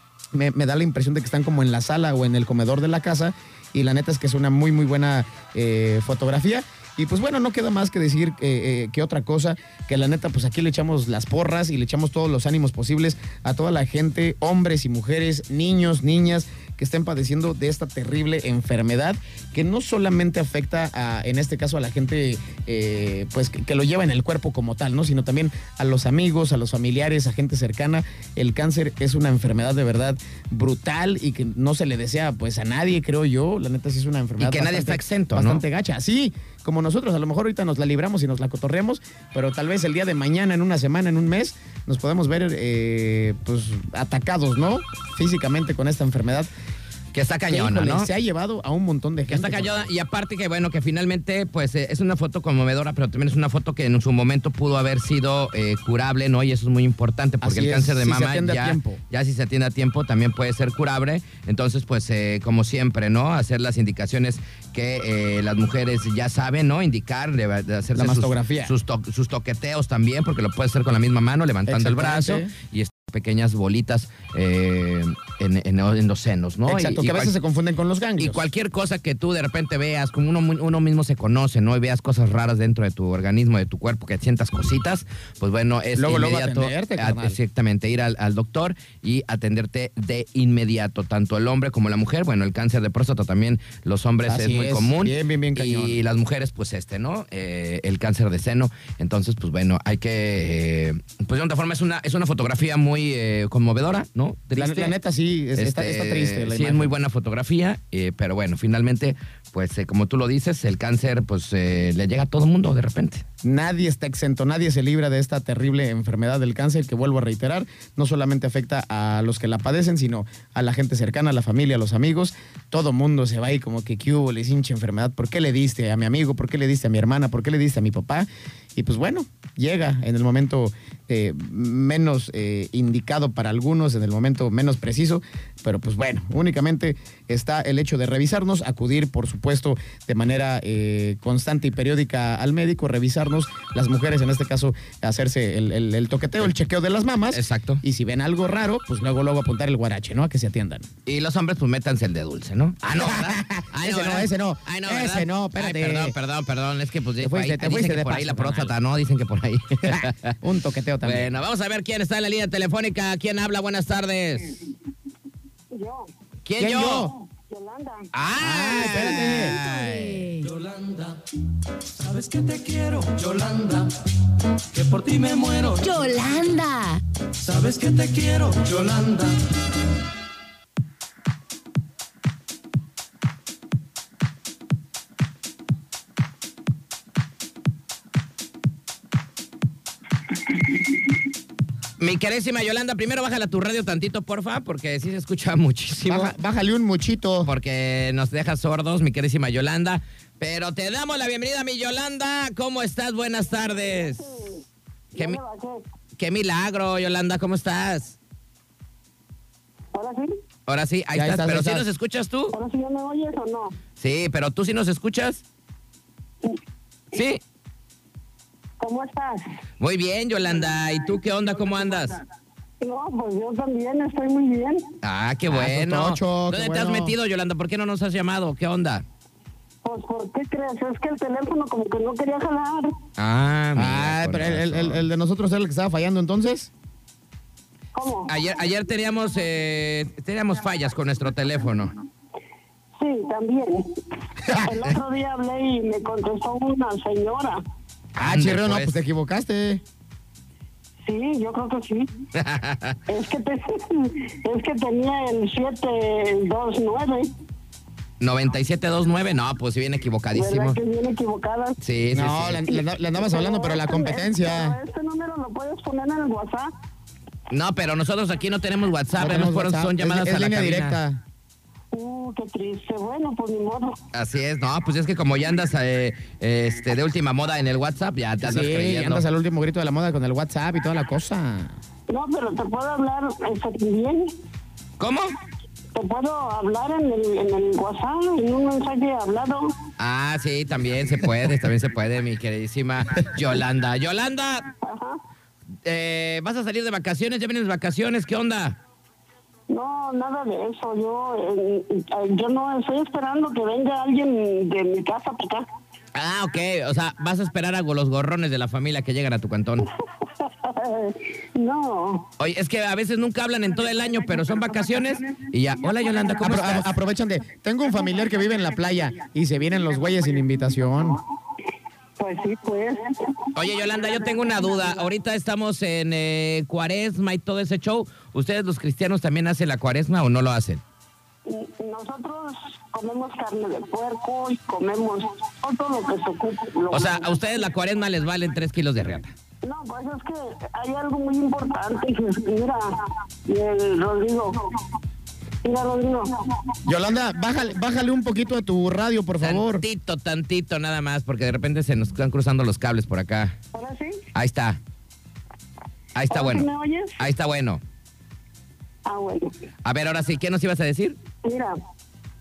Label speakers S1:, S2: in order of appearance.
S1: me, me da la impresión de que están como en la sala o en el comedor de la casa. Y la neta es que es una muy, muy buena eh, fotografía. Y pues bueno, no queda más que decir eh, eh, que otra cosa, que la neta, pues aquí le echamos las porras y le echamos todos los ánimos posibles a toda la gente, hombres y mujeres, niños, niñas, que estén padeciendo de esta terrible enfermedad que no solamente afecta a, en este caso a la gente eh, pues que, que lo lleva en el cuerpo como tal, ¿no? Sino también a los amigos, a los familiares, a gente cercana. El cáncer es una enfermedad de verdad brutal y que no se le desea pues a nadie, creo yo. La neta sí es una enfermedad
S2: Y que nadie está exento, ¿no?
S1: bastante gacha. Sí, como nosotros a lo mejor ahorita nos la libramos y nos la cotorremos, pero tal vez el día de mañana, en una semana, en un mes, nos podemos ver eh, pues atacados, ¿no? Físicamente con esta enfermedad
S2: Que está cañona,
S1: que, híjole,
S2: ¿no?
S1: Se ha llevado a un montón de pues.
S2: Que
S1: gente.
S2: está cañona. Y aparte que, bueno, que finalmente, pues, eh, es una foto conmovedora, pero también es una foto que en su momento pudo haber sido eh, curable, ¿no? Y eso es muy importante, porque
S1: Así
S2: el
S1: es,
S2: cáncer de
S1: si se
S2: mama
S1: atiende a
S2: ya,
S1: tiempo.
S2: ya si se atiende a tiempo también puede ser curable. Entonces, pues, eh, como siempre, ¿no? Hacer las indicaciones que eh, las mujeres ya saben, ¿no? Indicar, de, de hacerse
S1: La
S2: sus-
S1: mastografía.
S2: Sus, to- sus toqueteos también, porque lo puedes hacer con la misma mano, levantando el brazo
S1: Exactamente.
S2: y estas pequeñas bolitas eh, en, en- en los senos, ¿no?
S1: Exacto,
S2: Y- y
S1: que a veces se confunden con los ganglios.
S2: y cualquier cosa que tú de repente veas, como uno, mu- uno mismo se conoce, ¿no? Y veas cosas raras dentro de tu organismo, de tu cuerpo, que sientas cositas, pues bueno, es
S1: Luego, luego
S2: inmediato.
S1: atenderte,
S2: a-
S1: carnal.
S2: exactamente, ir al, al doctor y atenderte de inmediato, tanto el hombre como la mujer. Bueno, el cáncer de próstata también, los hombres
S1: Así
S2: es muy
S1: es,
S2: común.
S1: bien, bien, bien cañón.
S2: Y las mujeres, pues este, ¿no? Eh, el cáncer de seno. Entonces, pues bueno, hay que. eh, pues de otra forma, es una, es una fotografía muy eh, conmovedora, ¿no?
S1: la,
S2: Triste.
S1: la neta sí, es- está,
S2: Este,
S1: está triste la
S2: sí, es
S1: imagen.
S2: muy buena fotografía, eh, pero bueno, finalmente, pues eh, como tú lo dices, el cáncer pues eh, le llega a todo mundo de repente.
S1: Nadie está exento, nadie se libra de esta terrible enfermedad del cáncer que vuelvo a reiterar, no solamente afecta a los que la padecen, sino a la gente cercana, a la familia, a los amigos. Todo mundo se va ahí como que, ¿qué hubo? Les hinche enfermedad. ¿Por qué le diste a mi amigo? ¿Por qué le diste a mi hermana? ¿Por qué le diste a mi papá? Y pues bueno, llega en el momento eh, menos eh, indicado para algunos, en el momento menos preciso, pero pues bueno, únicamente está el hecho de revisarnos, acudir por supuesto de manera eh, constante y periódica al médico, revisarnos, las mujeres en este caso hacerse el, el- el toqueteo, el chequeo de las mamas.
S2: Exacto.
S1: Y si ven algo raro, pues luego, luego apuntar el guarache, ¿no? A que se atiendan.
S2: Y los hombres pues métanse el de dulce, ¿no? Ah, no, ¿verdad?
S1: Ese
S2: ¿verdad?
S1: no, ese no.
S2: Ay,
S1: Ese
S2: ¿verdad?
S1: no,
S2: Ay,
S1: espérate.
S2: perdón, perdón, perdón, es que pues
S1: Te
S2: por
S1: fuiste,
S2: ahí-
S1: te
S2: dicen
S1: fuiste
S2: que
S1: de
S2: por ahí la
S1: paso, carnal.
S2: próstata, no, dicen que por ahí.
S1: Un toqueteo también.
S2: bueno, vamos a ver quién está en la línea telefónica, quién habla, buenas tardes.
S3: Yo,
S2: ¿Quién,
S1: ¿Quién
S2: yo?
S1: yo?
S3: Yolanda.
S2: Ah,
S1: Ah, espérate.
S4: Yolanda, sabes que te quiero, Yolanda, que por ti me muero,
S5: Yolanda.
S4: sabes que te quiero, Yolanda.
S2: Mi querésima Yolanda, primero bájala tu radio tantito, porfa, porque sí se escucha muchísimo.
S1: Baja- bájale un muchito.
S2: Porque nos deja sordos, mi querésima Yolanda. Pero te damos la bienvenida, mi Yolanda. ¿Cómo estás? Buenas tardes. Qué,
S3: Ya
S2: mi-
S3: me bajé.
S2: qué milagro, Yolanda. ¿Cómo estás?
S3: Ahora sí,
S2: Ahora sí, ahí
S1: Ya
S2: estás.
S1: estás,
S2: pero
S1: ya
S2: sí
S1: estás.
S2: nos escuchas tú.
S3: ahora sí ya me oyes o no.
S2: Sí, pero tú sí nos escuchas. Sí.
S3: ¿Cómo estás?
S2: Muy bien, Yolanda. ¿Y tú qué onda? ¿Cómo andas?
S3: No, pues yo también estoy muy bien.
S2: Ah, qué
S1: Ah,
S2: bueno.
S1: Totocho, qué
S2: ¿Dónde te has
S1: bueno.
S2: metido, Yolanda? ¿Por qué no nos has llamado? ¿Qué onda?
S3: Pues, ¿por qué crees? Es que el teléfono como que no quería jalar.
S2: Ah, mira,
S1: Ah,
S2: con
S1: pero el, el-
S2: razón.
S1: el- el de nosotros era el que estaba fallando entonces.
S3: ¿Cómo?
S2: Ayer, ayer teníamos, eh, teníamos fallas con nuestro teléfono.
S3: Sí, también. El otro día hablé y me contestó una señora.
S1: Ah,
S2: Ande,
S1: chirreo, no,
S2: pues.
S1: pues te equivocaste.
S3: Sí, yo creo que sí. es, que te- es que tenía el 729.
S2: 9729, no, pues sí, bien equivocadísimo.
S3: ¿Verdad que bien equivocada?
S2: Sí, sí,
S1: no,
S2: sí.
S1: Le, le- le andabas hablando, pero la
S3: este-
S1: competencia.
S3: pero Este número lo puedes poner en el WhatsApp.
S2: No, pero nosotros aquí no tenemos WhatsApp,
S1: No
S2: vemos
S1: tenemos
S2: por
S1: WhatsApp,
S2: son
S1: es-
S2: llamadas
S1: es
S2: a la
S1: línea
S2: cabina.
S1: directa.
S3: Uh, qué triste. Bueno, pues ni modo.
S2: Así es, no, pues es que como ya andas eh, este, de última moda en el WhatsApp, ya te andas
S1: Sí,
S2: creyendo.
S1: andas al último grito de la moda con el WhatsApp y toda la cosa.
S3: No, pero te puedo hablar este, bien.
S2: ¿Cómo?
S3: Te puedo hablar en el, en el WhatsApp, en un mensaje hablado.
S2: Ah, sí, también se puede, también se puede, mi queridísima Yolanda. Yolanda,
S3: Ajá.
S2: eh, ¿vas a salir de vacaciones? ¿Ya vienen las vacaciones? ¿Qué onda?
S3: No, nada de eso. Yo, eh, eh, yo no estoy esperando que venga alguien de mi casa para acá.
S2: Ah, ok, o sea, vas a esperar a los gorrones de la familia que llegan a tu cantón.
S3: no.
S2: Oye, es que a veces nunca hablan en todo el año, pero son vacaciones y ya. Hola Yolanda, ¿cómo
S1: Apro-
S2: estás?
S1: a- aprovechan de. Tengo un familiar que vive en la playa y se vienen los güeyes sin invitación.
S3: Pues sí, pues.
S2: Oye Yolanda, yo tengo una duda. Ahorita estamos en eh, cuaresma y todo ese show. ¿Ustedes los cristianos también hacen la cuaresma o no lo hacen?
S3: Y- y Nosotros comemos carne de puerco y comemos todo lo que se ocupe. lo
S2: O sea,
S3: que-
S2: a ustedes la cuaresma les valen tres kilos de reata.
S3: No, pues es que hay algo muy importante que es- mira, el Rodrigo. Mira, Rodrigo.
S1: Yolanda, bájale, bájale un poquito a tu radio, por favor.
S2: Tantito, tantito nada más, porque de repente se nos están cruzando los cables por acá.
S3: ¿Ahora sí?
S2: Ahí está. Ahí está
S3: ¿Ahora sí me
S2: bueno.
S3: oyes?
S2: Ahí está bueno.
S3: Ah, bueno.
S2: A ver, ahora sí, ¿qué nos ibas a decir?
S3: Mira,